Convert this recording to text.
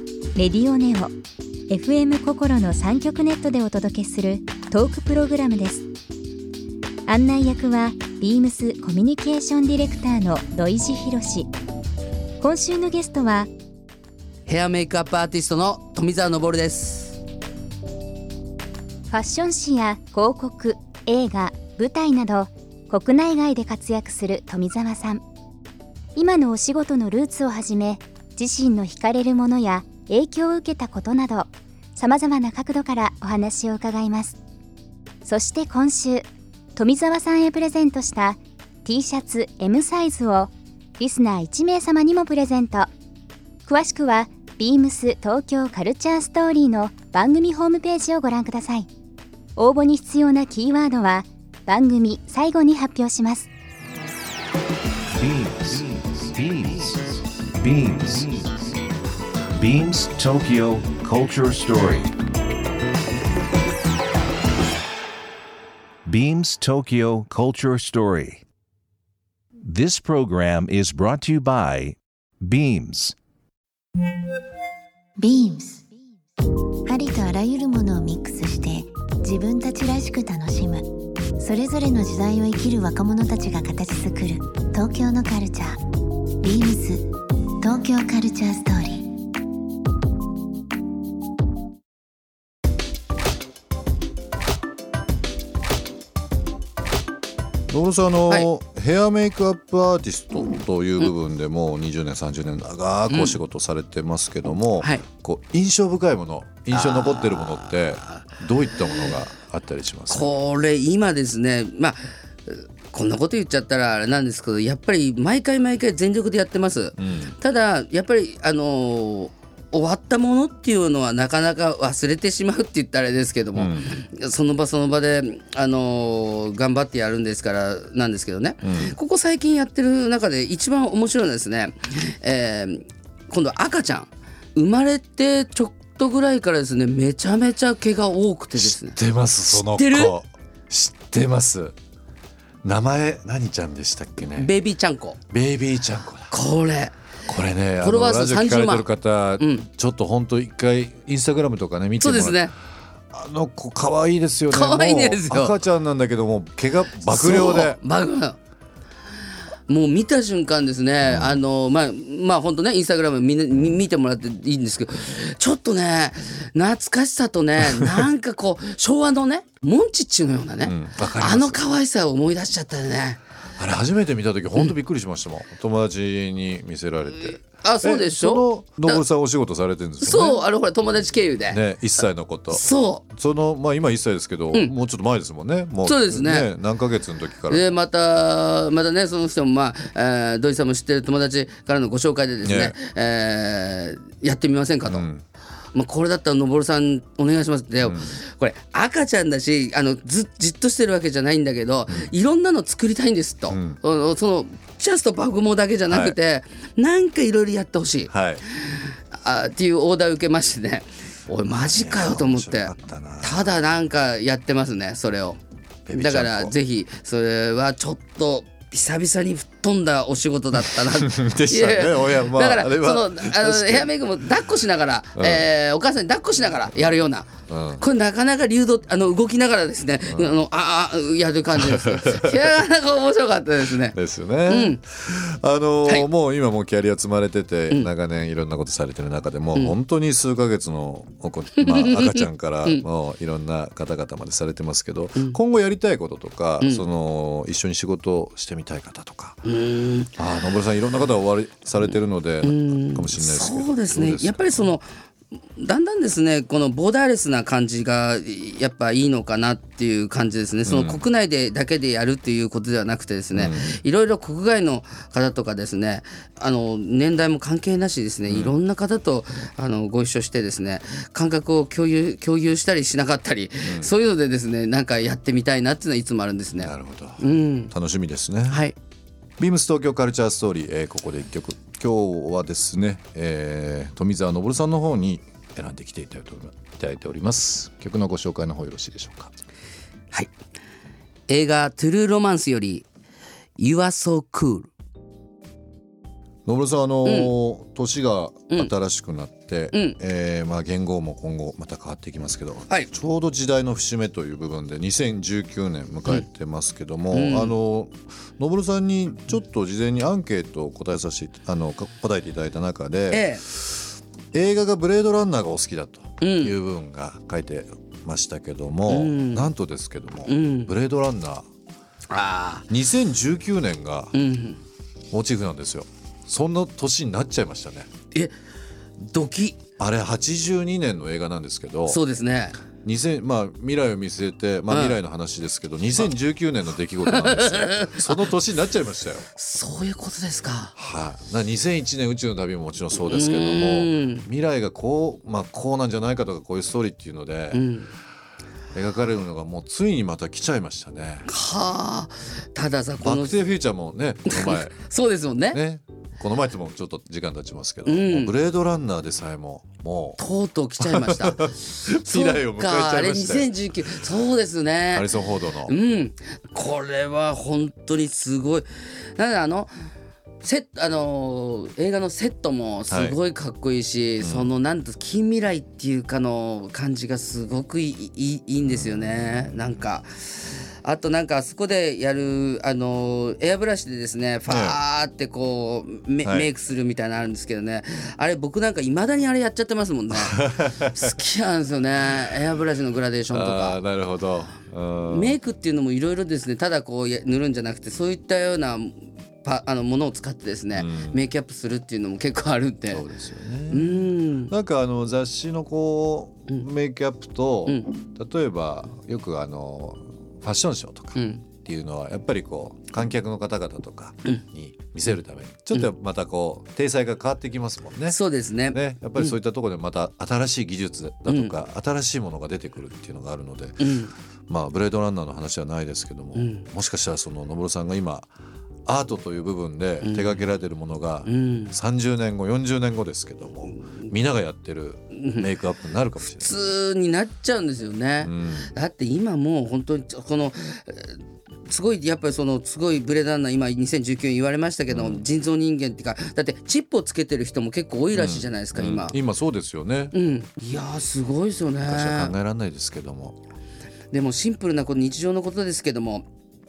レディオネオ FM 心の三極ネットでお届けするトークプログラムです。案内役はビームスコミュニケーションディレクターの土井博志。今週のゲストはヘアメイクアップアーティストの富澤昇ですファッション誌や広告映画舞台など国内外で活躍する富澤さん。今のお仕事のルーツをはじめ自身の惹かれるものや影響を受けたことなどさまざまな角度からお話を伺います。そして今週富澤さんへプレゼントした T シャツ M サイズをリスナー1名様にもプレゼント。詳しくはビームス東京カルチャーストーリーの番組ホームページをご覧ください。応募に必要なキーワードは番組最後に発表します BeamsBeamsBeams Beams Tokyo Culture Story Beams Tokyo Culture Story This program is brought to you by Beams ビームスありとあらゆるものをミックスして自分たちらしく楽しむそれぞれの時代を生きる若者たちが形作る東京のカルチャー。ビームス東京カルチャーストーリー。野呂さんあの、はい。ヘアメイクアップアーティストという部分でもう20年30年長くお仕事されてますけども、はい。こう印象深いもの印象に残ってるものってどういったものが？あったりしますかこれ今ですねまあこんなこと言っちゃったらあれなんですけどやっぱり毎回毎回全力でやってます、ただやっぱりあのー終わったものっていうのはなかなか忘れてしまうって言ったらあれですけども、その場その場で、あのー頑張ってやるんですからなんですけどね、ここ最近やってる中で一番面白いのはですね、えー今度は赤ちゃん。生まれてちょっとぐらいからですねめちゃめちゃ毛が多くてですね。知ってますその子。知ってる？知ってます。名前何ちゃんでしたっけね？ベイビーちゃんこ。ベイビーちゃんこだ。これ。これねあフォロワー数のラジオ聞かれてる方、うん。ちょっと本当一回インスタグラムとかね見てもらそうですね。あの子可愛いですよね。可愛いですよ。赤ちゃんなんだけども毛が爆量で。爆量もう見た瞬間ですね、あのまあまあ本当ねインスタグラムみ見てもらっていいんですけどちょっとね懐かしさとね なんかこう昭和のねモンチッチのようなね、うんあの可愛さを思い出しちゃったよねあれ初めて見た時本当びっくりしましたもん、友達に見せられて。あそうでしょ？えそののぼるさんお仕事されてるんですよね？そうあのほら友達経由で、ね1歳のこと。そう。そのまあ今1歳ですけど、ん。もうちょっと前ですもんね。もうそうですね。何ヶ月の時から。でまたまたねその人もまあ、えー土井さんも知ってる友達からのご紹介でですねね。えーやってみませんかと。んまあ、これだったらのぼるさんお願いします。って、これ赤ちゃんだしあのずじっとしてるわけじゃないんだけど、いろんなの作りたいんですと、ん。あのそのジャストパフモだけじゃなくて、なんかいろいろやってほしい。はい。あっていうオーダーを受けましてね。おいマジかよと思って。ただなんかやってますねそれを。だからぜひそれはちょっと久々に飛んだお仕事だったな。でしたね。親まあだからそのあのヘアメイクも抱っこしながら、えーお母さんに抱っこしながらやるような、うん。これなかなか流動あの動きながらですね、あのああやる感じです いやなかなか面白かったですね。ですよね、あのーはい。もう今もうキャリア積まれてて、長年いろんなことされてる中でも、本当に数ヶ月のお子、まあ、赤ちゃんからもういろんな方々までされてますけど、今後やりたいこととか、その一緒に仕事をしてみたい方とか、うんああ野村さんいろんな方がおわりされてるので、かもしれないですけど。そうですね。やっぱりそのだんだんですねこのボーダーレスな感じがやっぱいいのかなっていう感じですね。その国内でだけでやるっていうことではなくてですね、いろいろ国外の方とかですねあの年代も関係なしですね、いろんな方とあのご一緒してですね感覚を共有共有したりしなかったり、そういうのでですねなんかやってみたいなっていうのはいつもあるんですね。なるほど、うん。楽しみですね。はいビームス東京カルチャーストーリー、えーここで一曲。今日はですね、えー富澤昇さんの方に選んできていただいております。曲のご紹介の方よろしいでしょうか。はい。映画「トゥルーロマンス」より You are so cool 野村さんあのー年がうん新しくなって、うん。えーまあ、言語も今後また変わっていきますけど、はい。ちょうど時代の節目という部分で2019年迎えてますけども、うん。あの野村さんにちょっと事前にアンケートを答えさせてあのか答えていただいた中で、え映画が「ブレードランナー」がお好きだという部分が書いてましたけども、うん。なんとですけども、うん。ブレードランナーああ2019年がうん。モチーフなんですよそんな年になっちゃいましたね。えドキ。あれ82年の映画なんですけどそうですね。2000まあ未来を見据えて、まあ、うん。未来の話ですけど、2019年の出来事なんですよ。その年になっちゃいましたよ。そういうことですか。はい、な2001年宇宙の旅ももちろんそうですけれどうん。も未来がこう,、まあ、こうなんじゃないかとかこういうストーリーっていうので、うん。描かれるのがもうついにまた来ちゃいましたね。はあ。たださバック・このトゥ・フューチャーもねこの前。そうですもんね。ねこの前もちょっと時間経ちますけど、うん。ブレードランナーでさえももう。とうとう来ちゃいました。未来を迎えちゃいましたあれ2019そうですね。ハリソン・フォードの、うん、これは本当にすごい。なのであのセあのー映画のセットもすごいかっこいいし、そのなんと近未来っていうかの感じがすごくいいいいいいんですよね。なんか。あとなんかあそこでやるあのエアブラシでですねファーってこうメ,、イクするみたいなのあるんですけどね。あれ僕なんかいまだにあれやっちゃってますもんね。好きなんですよね。エアブラシのグラデーションとか。なるほど、うん。メイクっていうのもいろいろですね。ただこうや塗るんじゃなくてそういったようなパあのものを使ってですね、うん。メイクアップするっていうのも結構あるんでそうですようね、ん。なんかあの雑誌のこう、うん。メイクアップと、うん。例えばよくあのファッションショーとかっうん。ていうのはやっぱりこう観客の方々とかうん。に見せるためにちょっとまたこう体裁が変わってきますもんね。そうですね。ね、やっぱりそういったところでまた新しい技術だとか、新しいものが出てくるっていうのがあるので、うん。まあブレードランナーの話はないですけども、うん。もしかしたらその野村さんが今アートという部分で手掛けられてるものがうん。30年後40年後ですけども皆がやってる メイクアップになるかもしれ普通になっちゃうんですよね、ない。うんだって今もう本当にこのえーすごいやっぱりそのすごいブレードランナー今2019年言われましたけど、人造人間っていうかだってチップをつけてる人も結構多いらしいじゃないですか、今うん。今そうですよね。うん、いやーすごいですよね。私は考えられないですけども。でもシンプルなこの日常のことですけども